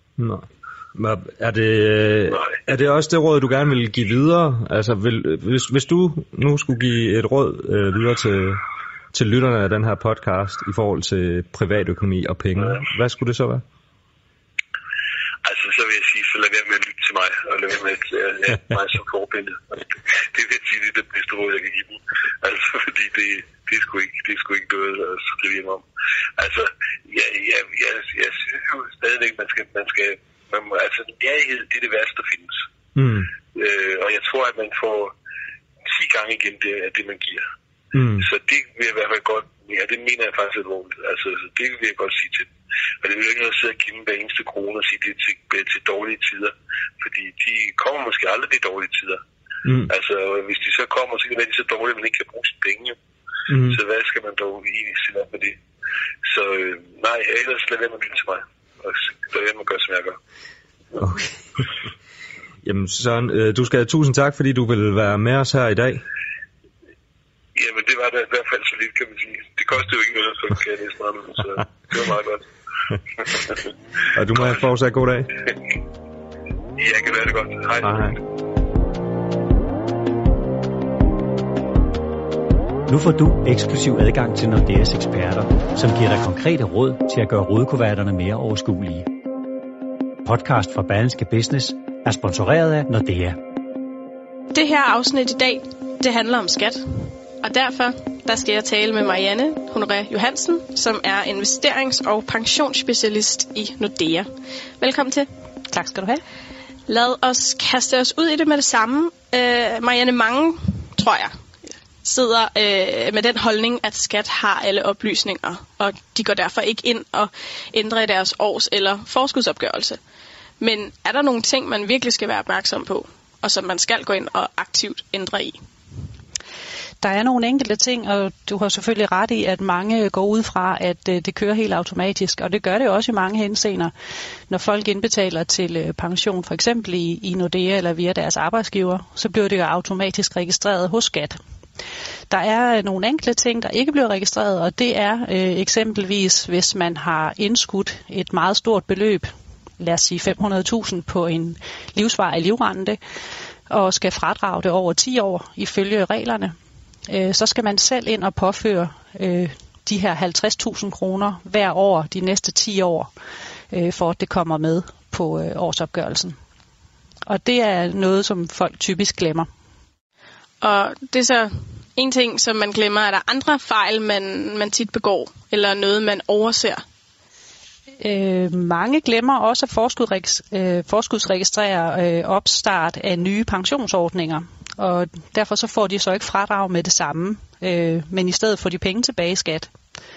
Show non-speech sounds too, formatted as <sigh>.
Men Er det, Nej. er det også det råd, du gerne vil give videre? Altså, vil, hvis, hvis du nu skulle give et råd øh, videre til, til lytterne af den her podcast i forhold til privatøkonomi og penge, hvad skulle det så være? Altså, så vil jeg sige, så lad være med at lytte til mig, og lad være med at have have <laughs> mig som forbillede. Det vil jeg sige, det er det bedste råd, jeg kan give dem. Altså, fordi det, det, er sgu ikke, det er sgu ikke noget at skrive hjem om. Altså, jeg, jeg, jeg, jeg synes jo stadigvæk, man skal, man skal, man må, altså, nærhed, det er det værste, der findes. Mm. Øh, og jeg tror, at man får 10 gange igen det, af det, man giver. Mm. Så det vil jeg i hvert fald godt, ja, det mener jeg faktisk alvorligt. Altså, så det vil jeg godt sige til dem. Og det vil jo ikke noget at sidde og give dem hver eneste krone og sige, det er til, til dårlige tider. Fordi de kommer måske aldrig til dårlige tider. Mm. Altså, hvis de så kommer, så kan det være de så dårlige, at man ikke kan bruge sine penge. Mm. Så hvad skal man dog egentlig stille op med det? Så øh, nej, ellers lad være med at lytte til mig. Og lad være med at gøre, som jeg gør. Okay. <laughs> Jamen Søren, øh, du skal have tusind tak, fordi du vil være med os her i dag. Jamen, det var da i hvert fald så lidt, kan man sige. Det kostede jo ikke noget, så kan jeg så det var meget godt. <laughs> Og du må have fortsat god dag. Ja, kan være det godt. Hej. Hej, hej. Nu får du eksklusiv adgang til Nordeas eksperter, som giver dig konkrete råd til at gøre rodekuverterne mere overskuelige. Podcast fra Berlingske Business er sponsoreret af Nordea. Det her afsnit i dag, det handler om skat. Og derfor, der skal jeg tale med Marianne Honoré Johansen, som er investerings- og pensionsspecialist i Nordea. Velkommen til. Tak skal du have. Lad os kaste os ud i det med det samme. Øh, Marianne, mange, tror jeg, sidder øh, med den holdning, at skat har alle oplysninger, og de går derfor ikke ind og ændrer i deres års- eller forskudsopgørelse. Men er der nogle ting, man virkelig skal være opmærksom på, og som man skal gå ind og aktivt ændre i? Der er nogle enkelte ting, og du har selvfølgelig ret i, at mange går ud fra, at øh, det kører helt automatisk, og det gør det også i mange henseender. Når folk indbetaler til øh, pension, for eksempel i, i Nordea eller via deres arbejdsgiver, så bliver det jo automatisk registreret hos skat. Der er øh, nogle enkelte ting, der ikke bliver registreret, og det er øh, eksempelvis, hvis man har indskudt et meget stort beløb, lad os sige 500.000 på en livsvarig livrente, og skal fradrage det over 10 år ifølge reglerne, øh, så skal man selv ind og påføre øh, de her 50.000 kroner hver år de næste 10 år øh, for at det kommer med på øh, årsopgørelsen. Og det er noget, som folk typisk glemmer. Og det er så en ting, som man glemmer. Er der andre fejl, man, man tit begår, eller noget, man overser? Øh, mange glemmer også at øh, forskudsregistrere øh, opstart af nye pensionsordninger, og derfor så får de så ikke fradrag med det samme, øh, men i stedet får de penge tilbage i skat.